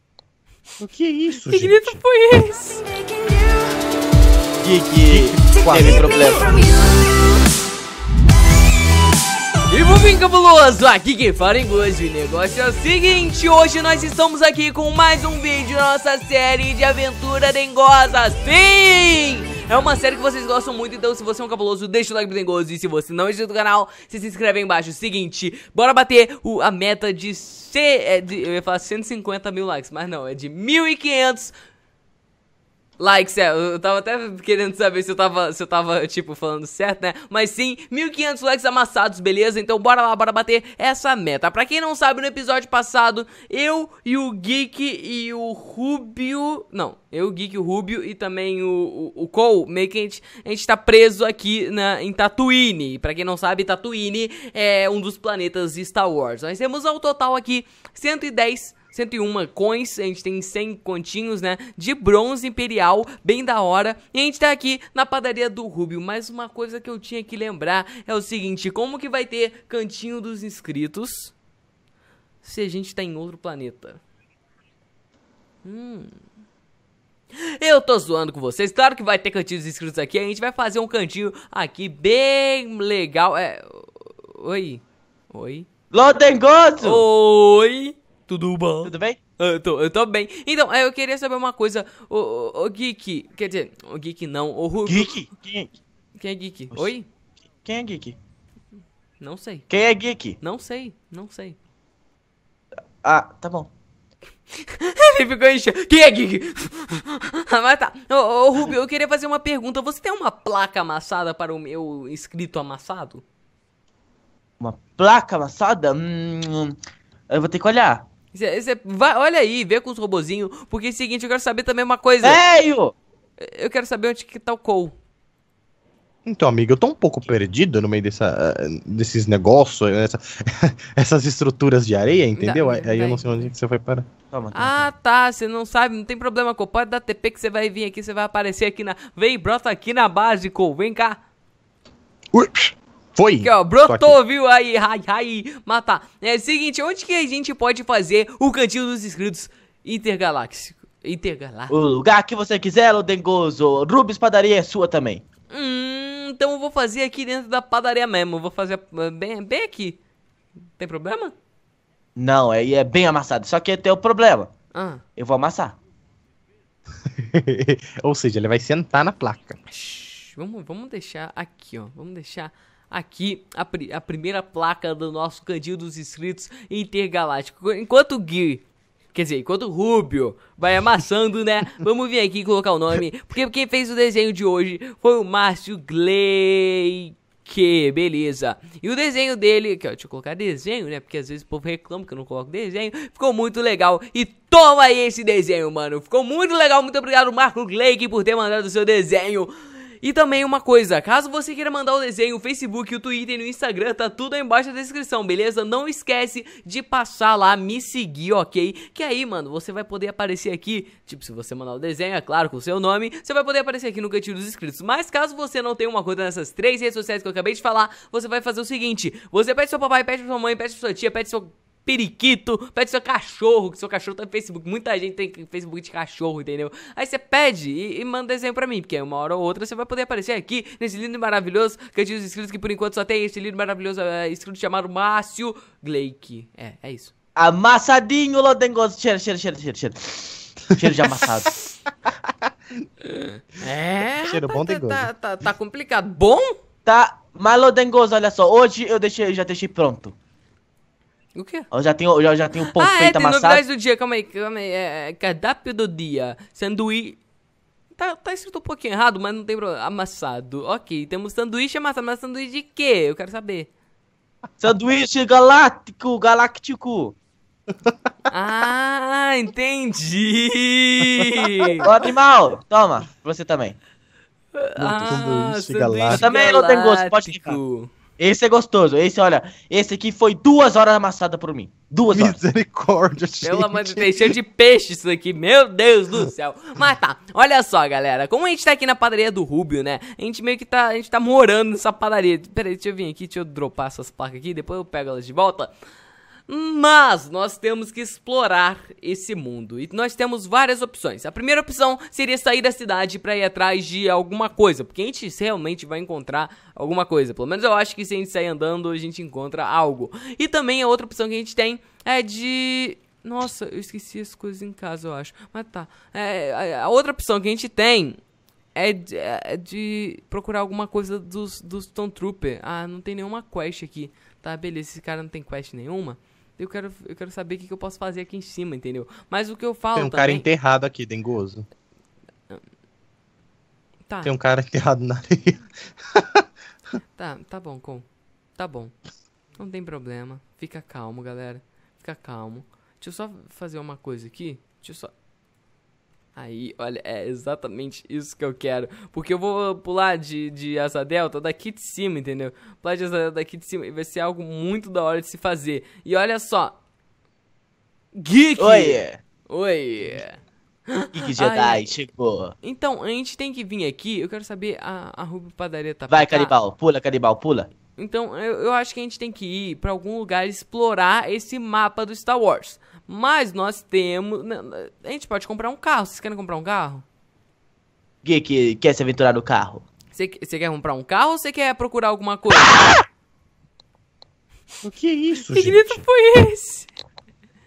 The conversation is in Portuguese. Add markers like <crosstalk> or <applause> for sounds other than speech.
O que é isso, Que gente? grito foi esse? Geek teve problema. E vou vir cabuloso, aqui quem fala em gosto. O negócio é o seguinte, hoje nós estamos aqui com mais um vídeo da nossa série de aventura dengosa. Sim! É uma série que vocês gostam muito, então se você é um cabuloso, deixa o like pro dengoso. E se você não é inscrito no canal, você se inscreve aí embaixo. Seguinte, bora bater o, a meta de, C, é de... Eu ia falar 150 mil likes, mas não, é de 1.500 likes, é, eu tava até querendo saber se eu tava, se eu tava, tipo, falando certo, né? Mas sim, 1500 likes amassados, beleza? Então bora lá, bora bater essa meta. Pra quem não sabe, no episódio passado, eu e o Geek e o Rubio... Não, eu, o Geek, o Rubio e também o, o, o Cole, meio que a gente, a gente tá preso aqui na, em Tatooine. Pra quem não sabe, Tatooine é um dos planetas Star Wars. Nós temos ao total aqui 110 101 coins, a gente tem 100 continhos, né, de bronze imperial, bem da hora. E a gente tá aqui na padaria do Rubio, mas uma coisa que eu tinha que lembrar é o seguinte, como que vai ter cantinho dos inscritos se a gente tá em outro planeta? Hum... Eu tô zoando com vocês, claro que vai ter cantinhos inscritos aqui, a gente vai fazer um cantinho aqui bem legal, é... Oi? Oi? Lodengoso! Oi? Tudo bom? Tudo bem? Eu tô, eu tô bem. Então, eu queria saber uma coisa. O, o, o Geek. Quer dizer, o Geek não. O Rubio. Geek? Quem, Quem é Geek? Oxi. Oi? quem é geek? Não sei. Quem é geek? Não sei. Não sei. Ah, tá bom. <laughs> Ele ficou enchendo. Quem é Geek? <laughs> Mas tá. Ô, ô, Rubio, eu queria fazer uma pergunta. Você tem uma placa amassada para o meu escrito amassado? Uma placa amassada? Hum, eu vou ter que olhar. Cê, cê vai, olha aí, vê com os robozinhos. Porque é o seguinte, eu quero saber também uma coisa. Velho! Eu quero saber onde que tá o Cole. Então, amigo, eu tô um pouco perdido no meio dessa, desses negócios, essa- <laughs> essas estruturas de areia, entendeu? Aí eu não sei onde que você foi parar. Toma, toma. Ah, tá, você não sabe, não tem problema, Cole. Pode dar TP que você vai vir aqui, você vai aparecer aqui na. Vem, brota aqui na base, Cole. Vem cá. Ui, Foi! Aqui, ó, brotou, aqui. viu? Aí, ai, ai, matar. É o seguinte, onde que a gente pode fazer o cantinho dos inscritos intergaláctico? Intergaláctico. O lugar que você quiser, Lodengoso. Rubens Padaria é sua também. Hum, então eu vou fazer aqui dentro da padaria mesmo. Eu vou fazer uh, bem, bem aqui. Tem problema? Não, aí é bem amassado. Só que tem o problema. Ah. Eu vou amassar. <laughs> Ou seja, ele vai sentar na placa. Shhh, Vamos, vamos deixar aqui, ó. Vamos deixar aqui a, pri- a primeira placa do nosso cantinho dos inscritos intergaláctico. Enquanto o Gui, quer dizer, enquanto o Rubio vai amassando, né? <laughs> Vamos vir aqui colocar o nome. Porque quem fez o desenho de hoje foi o Márcio Gleike. Beleza. E o desenho dele, aqui, ó, deixa eu colocar desenho, né? Porque às vezes o povo reclama que eu não coloco desenho. Ficou muito legal. E toma aí esse desenho, mano. Ficou muito legal. Muito obrigado, Marco Gleike, por ter mandado o seu desenho. E também uma coisa, caso você queira mandar o desenho, o Facebook, o Twitter e o Instagram, tá tudo aí embaixo da descrição, beleza? Não esquece de passar lá, me seguir, ok? Que aí, mano, você vai poder aparecer aqui, tipo, se você mandar o desenho, é claro, com o seu nome, você vai poder aparecer aqui no cantinho dos inscritos. Mas caso você não tenha uma conta nessas três redes sociais que eu acabei de falar, você vai fazer o seguinte, você pede pro seu papai, pede pra sua mãe, pede pra sua tia, pede pro seu periquito, pede seu cachorro, que seu cachorro tá no Facebook. Muita gente tem Facebook de cachorro, entendeu? Aí você pede e, e manda desenho pra mim, porque uma hora ou outra você vai poder aparecer aqui nesse lindo e maravilhoso cantinho dos inscritos que por enquanto só tem esse lindo e maravilhoso é, inscrito chamado Márcio Gleike. É, é isso. Amassadinho, Lodengoso. Cheira, cheira, cheira, cheira, cheira. Cheiro de amassado. <laughs> É, Cheiro bom tá, tem gosto. tá, tá, tá complicado. Bom? Tá, mas Lodengoso, olha só. Hoje eu, deixei, eu já deixei pronto. O quê? Eu já tenho, eu já, já tenho o pão ah, é, feito tem amassado. novidades do dia, calma aí, calma aí. É, é, cardápio do dia, sanduíche... Tá, tá escrito um pouquinho errado, mas não tem problema. Amassado, ok. Temos sanduíche amassado, mas sanduíche de quê? Eu quero saber. <laughs> Sanduíche galáctico, galáctico. <laughs> Ah, entendi! Ô, animal, toma, você também. ah, sanduíche sanduíche galáctico. Eu também não tenho gosto, pode galáctico. Esse é gostoso. Esse, olha, esse aqui foi duas horas amassada por mim. Duas horas. Misericórdia, gente. Pelo amor de Deus, cheio de peixe isso aqui, meu Deus do céu. Mas tá, olha só, galera, como a gente tá aqui na padaria do Rubio, né? A gente meio que tá, a gente tá morando nessa padaria. Pera aí, deixa eu vir aqui, deixa eu dropar essas placas aqui, depois eu pego elas de volta. Mas nós temos que explorar esse mundo e nós temos várias opções. A primeira opção seria sair da cidade para ir atrás de alguma coisa, porque a gente realmente vai encontrar alguma coisa. Pelo menos eu acho que se a gente sair andando, a gente encontra algo. E também a outra opção que a gente tem é de nossa, eu esqueci as coisas em casa, eu acho. Mas tá. É, a outra opção que a gente tem é de, é de procurar alguma coisa dos, dos Stone Trooper. Ah, não tem nenhuma quest aqui. Tá, beleza, esse cara não tem quest nenhuma eu quero, eu quero saber o que, que eu posso fazer aqui em cima, entendeu? Mas o que eu falo Tem um também... cara enterrado aqui, dengoso. Tá, Tem um cara enterrado na areia. <laughs> tá, tá bom, com. Tá bom. Não tem problema. Fica calmo, galera. Fica calmo. Deixa eu só fazer uma coisa aqui. Deixa eu só... Aí, olha, é exatamente isso que eu quero. Porque eu vou pular de, de asa delta daqui de cima, entendeu? Pular de asa delta daqui de cima e vai ser algo muito da hora de se fazer. E olha só. Geek! Oi, Oi! Geek Jedi, chegou. Então, a gente tem que vir aqui. Eu quero saber, a, a Ruby Padaria tá Vai, cá? canibal, pula, canibal, pula. Então, eu, eu acho que a gente tem que ir pra algum lugar explorar esse mapa do Star Wars. Mas nós temos. A gente pode comprar um carro. Vocês querem comprar um carro? Geek quer se aventurar no carro. Você quer comprar um carro ou você quer procurar alguma coisa? O que é isso, Que gente? grito foi esse?